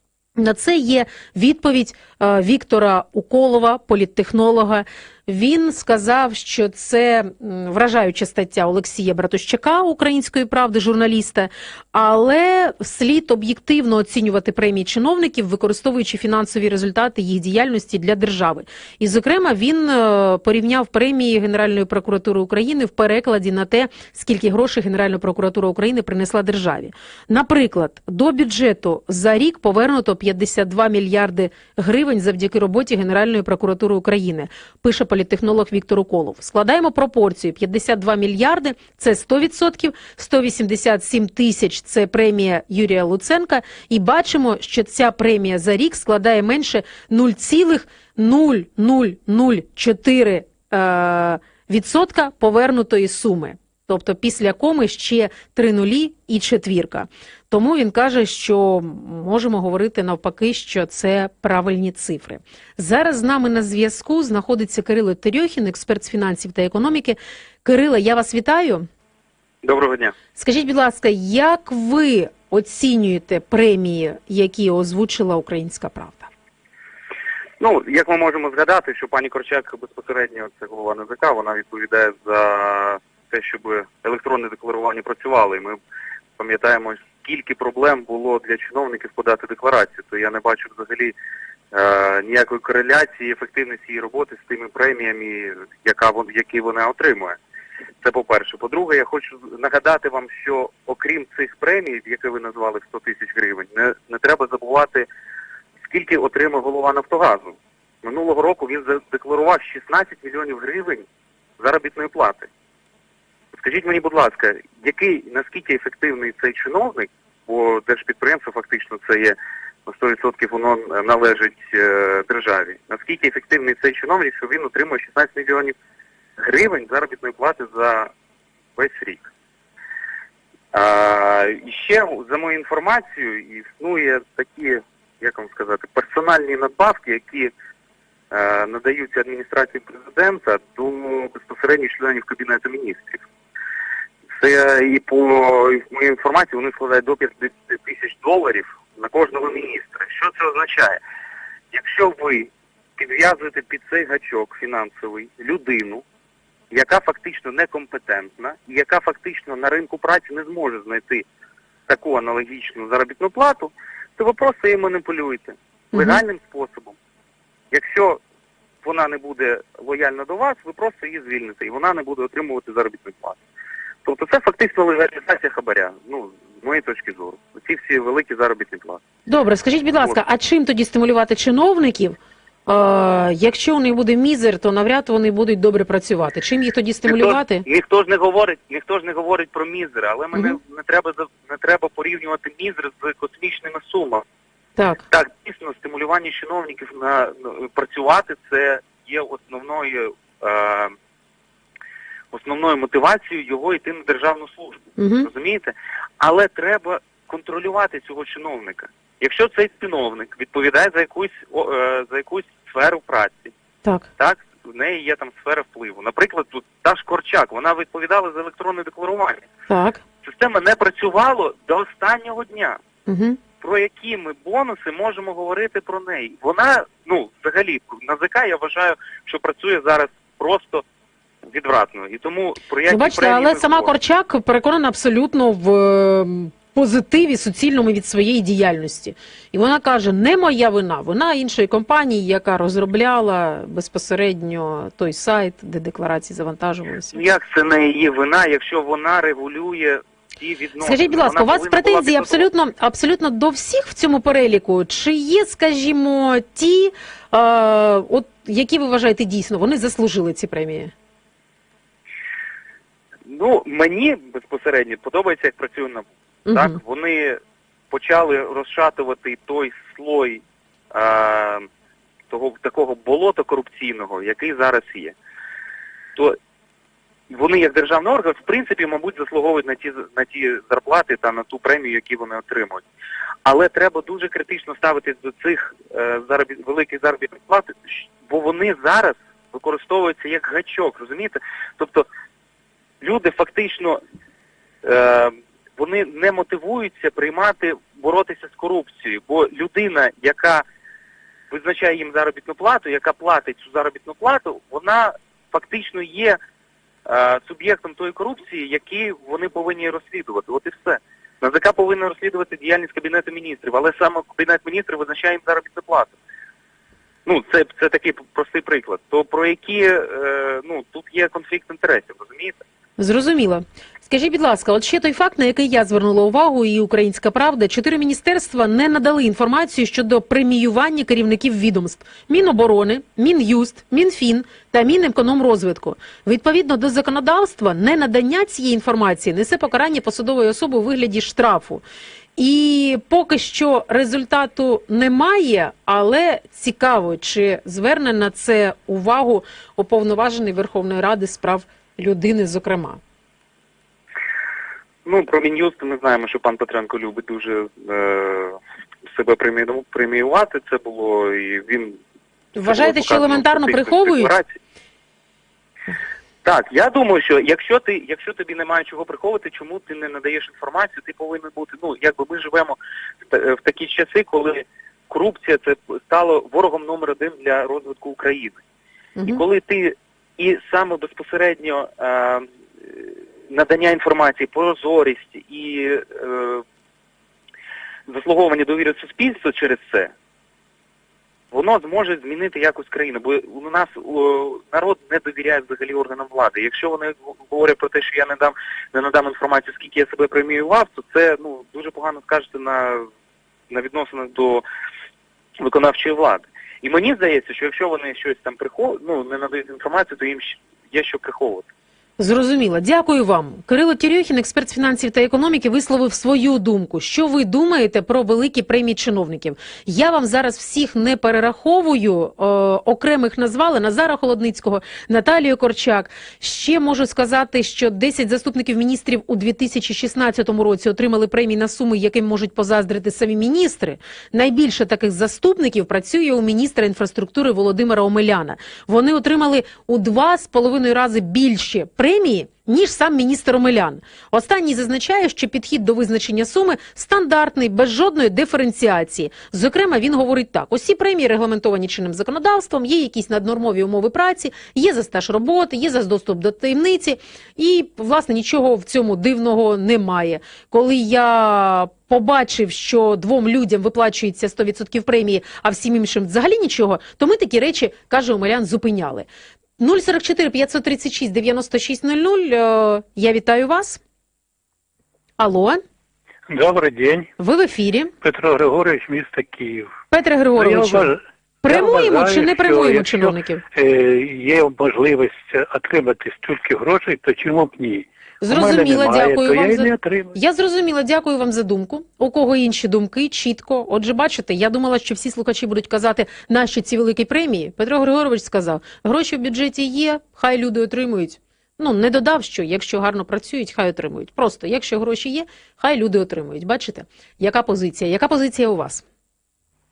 На це є відповідь е, Віктора Уколова, політтехнолога. Він сказав, що це вражаюча стаття Олексія Братущака, української правди, журналіста, але слід об'єктивно оцінювати премії чиновників, використовуючи фінансові результати їх діяльності для держави. І, зокрема, він е, порівняв премії Генеральної прокуратури України в перекладі на те, скільки грошей Генеральна прокуратура України принесла державі. Наприклад, до бюджету за рік повернуто 52 мільярди гривень завдяки роботі Генеральної прокуратури України. Пише політтехнолог Віктор Уколов. Складаємо пропорцію: 52 мільярди це 100%, 187 тисяч це премія Юрія Луценка. І бачимо, що ця премія за рік складає менше 0,0004 е, відсотка повернутої суми. Тобто після коми ще три нулі і четвірка. Тому він каже, що можемо говорити навпаки, що це правильні цифри. Зараз з нами на зв'язку знаходиться Кирило Терьохін, експерт з фінансів та економіки. Кирило, я вас вітаю. Доброго дня. Скажіть, будь ласка, як ви оцінюєте премії, які озвучила Українська Правда? Ну, як ми можемо згадати, що пані Корчак безпосередньо це голова НЗК, вона відповідає за те, щоб електронне декларування працювало. І ми пам'ятаємо, скільки проблем було для чиновників подати декларацію. То я не бачу взагалі е, ніякої кореляції ефективності її роботи з тими преміями, яка які вона отримує. Це по-перше. По-друге, я хочу нагадати вам, що окрім цих премій, які ви назвали 100 тисяч гривень, не, не треба забувати, скільки отримав голова Нафтогазу. Минулого року він задекларував 16 мільйонів гривень заробітної плати. Скажіть мені, будь ласка, який наскільки ефективний цей чиновник, бо держпідприємство фактично це є на 100% воно належить е, державі. Наскільки ефективний цей чиновник, що він отримує 16 мільйонів гривень заробітної плати за весь рік? А, і ще за мою інформацією існує такі, як вам сказати, персональні надбавки, які е, надаються адміністрації президента до безпосередньо членів Кабінету міністрів. Це і по моїй інформації вони складають до 50 тисяч доларів на кожного міністра. Що це означає? Якщо ви підв'язуєте під цей гачок фінансовий людину, яка фактично некомпетентна, і яка фактично на ринку праці не зможе знайти таку аналогічну заробітну плату, то ви просто її маніпулюєте легальним способом. Якщо вона не буде лояльна до вас, ви просто її звільните, і вона не буде отримувати заробітну плату. Тобто це фактично легалізація хабаря, ну, з моєї точки зору. Ці всі великі заробітні плати. Добре, скажіть, будь ласка, а чим тоді стимулювати чиновників? Е, якщо у них буде мізер, то навряд вони будуть добре працювати. Чим їх тоді стимулювати? Ніхто, ніхто ж не говорить, ніхто ж не говорить про мізери, але мене Мгм. не треба за- не треба порівнювати мізер з космічними сумами. Так. Так, дійсно, стимулювання чиновників на, на працювати це є основною е, основною мотивацією його йти на державну службу. Угу. Розумієте? Але треба контролювати цього чиновника. Якщо цей чиновник відповідає за якусь е, за якусь сферу праці, Так. так в неї є там сфера впливу. Наприклад, тут та ж Корчак, вона відповідала за електронне декларування. Так. Система не працювала до останнього дня. Угу. Про які ми бонуси можемо говорити про неї? Вона, ну, взагалі, НАЗК я вважаю, що працює зараз просто відвратно. І тому про які Ну, бачите, але сама? Корчак переконана абсолютно в позитиві суцільному від своєї діяльності. І вона каже: не моя вина, вина іншої компанії, яка розробляла безпосередньо той сайт, де декларації завантажувалися. Ну, Як це не її вина, якщо вона регулює? Скажіть, будь ласка, у вас претензії абсолютно абсолютно до всіх в цьому переліку? Чи є, скажімо, ті, е, от які ви вважаєте дійсно, вони заслужили ці премії? Ну, мені безпосередньо подобається, як працює НАБУ. Мгм. Так, вони почали розшатувати той слой е, того такого болота корупційного, який зараз є. То вони, як державний орган, в принципі, мабуть, заслуговують на ті на ті зарплати та на ту премію, які вони отримують. Але треба дуже критично ставитись до цих е, заробіт, великих заробітних плат, бо вони зараз використовуються як гачок, розумієте? Тобто люди фактично е, вони не мотивуються приймати, боротися з корупцією, бо людина, яка визначає їм заробітну плату, яка платить цю заробітну плату, вона фактично є е, суб'єктом тої корупції, які вони повинні розслідувати. От і все. НАЗК повинна розслідувати діяльність Кабінету міністрів, але саме Кабінет міністрів визначає їм заробітну плату. Ну, це, це такий простий приклад. То про які е, ну тут є конфлікт інтересів, розумієте? Зрозуміло. Скажіть, будь ласка, от ще той факт, на який я звернула увагу, і Українська Правда, чотири міністерства не надали інформацію щодо преміювання керівників відомств Міноборони, Мін'юст, Мінфін та Мінекономрозвитку. Відповідно до законодавства, ненадання цієї інформації несе покарання посадової особи у вигляді штрафу. І поки що результату немає, але цікаво, чи зверне на це увагу уповноважений Верховної Ради з прав людини, зокрема. Ну, про Мін'юст ми знаємо, що пан Петренко любить дуже е, себе премію- преміювати. Це було і він Вважаєте, що елементарно приховують? деклараціях. Так, я думаю, що якщо ти, якщо тобі немає чого приховувати, чому ти не надаєш інформацію, ти повинен бути. Ну, якби ми живемо в, такі часи, коли корупція це стало ворогом номер один для розвитку України. І коли ти і саме безпосередньо е, надання інформації, прозорість і е, заслуговування довіри суспільства через це, воно зможе змінити якось країну. Бо у нас о, народ не довіряє взагалі органам влади. Якщо вони говорять про те, що я не дам не надам інформацію, скільки я себе преміював, то це ну дуже погано скажете на, на відносинах до виконавчої влади. І мені здається, що якщо вони щось там приховують, ну не надають інформацію, то їм є що приховувати. Зрозуміло. Дякую вам. Кирило Тірьохін, експерт з фінансів та економіки, висловив свою думку. Що ви думаєте про великі премії чиновників? Я вам зараз всіх не перераховую. Е, окремих назвали Назара Холодницького, Наталію Корчак. Ще можу сказати, що 10 заступників міністрів у 2016 році отримали премії на суми, яким можуть позаздрити самі міністри. Найбільше таких заступників працює у міністра інфраструктури Володимира Омеляна. Вони отримали у два з половиною рази більше премії. Ніж сам міністр Омелян. Останній зазначає, що підхід до визначення суми стандартний, без жодної диференціації. Зокрема, він говорить так: усі премії регламентовані чинним законодавством, є якісь наднормові умови праці, є за стаж роботи, є за доступ до таємниці, і власне нічого в цьому дивного немає. Коли я побачив, що двом людям виплачується 100% премії, а всім іншим взагалі нічого, то ми такі речі, каже Омелян, зупиняли. 044 536 9600. Е, Я вітаю вас. Алло, Добрий день, ви в ефірі. Петро Григорович, місто Київ. Петре Я Григоровичу, вваж- прямуємо вважаю, чи не прямуємо чиновників? е, є можливість отримати стільки грошей, то чому б ні? Зрозуміло, немає, дякую я вам за я зрозуміла, дякую вам за думку. У кого інші думки, чітко. Отже, бачите, я думала, що всі слухачі будуть казати, нащо ці великі премії. Петро Григорович сказав, гроші в бюджеті є, хай люди отримують. Ну, не додав, що якщо гарно працюють, хай отримують. Просто якщо гроші є, хай люди отримують. Бачите, яка позиція? Яка позиція у вас?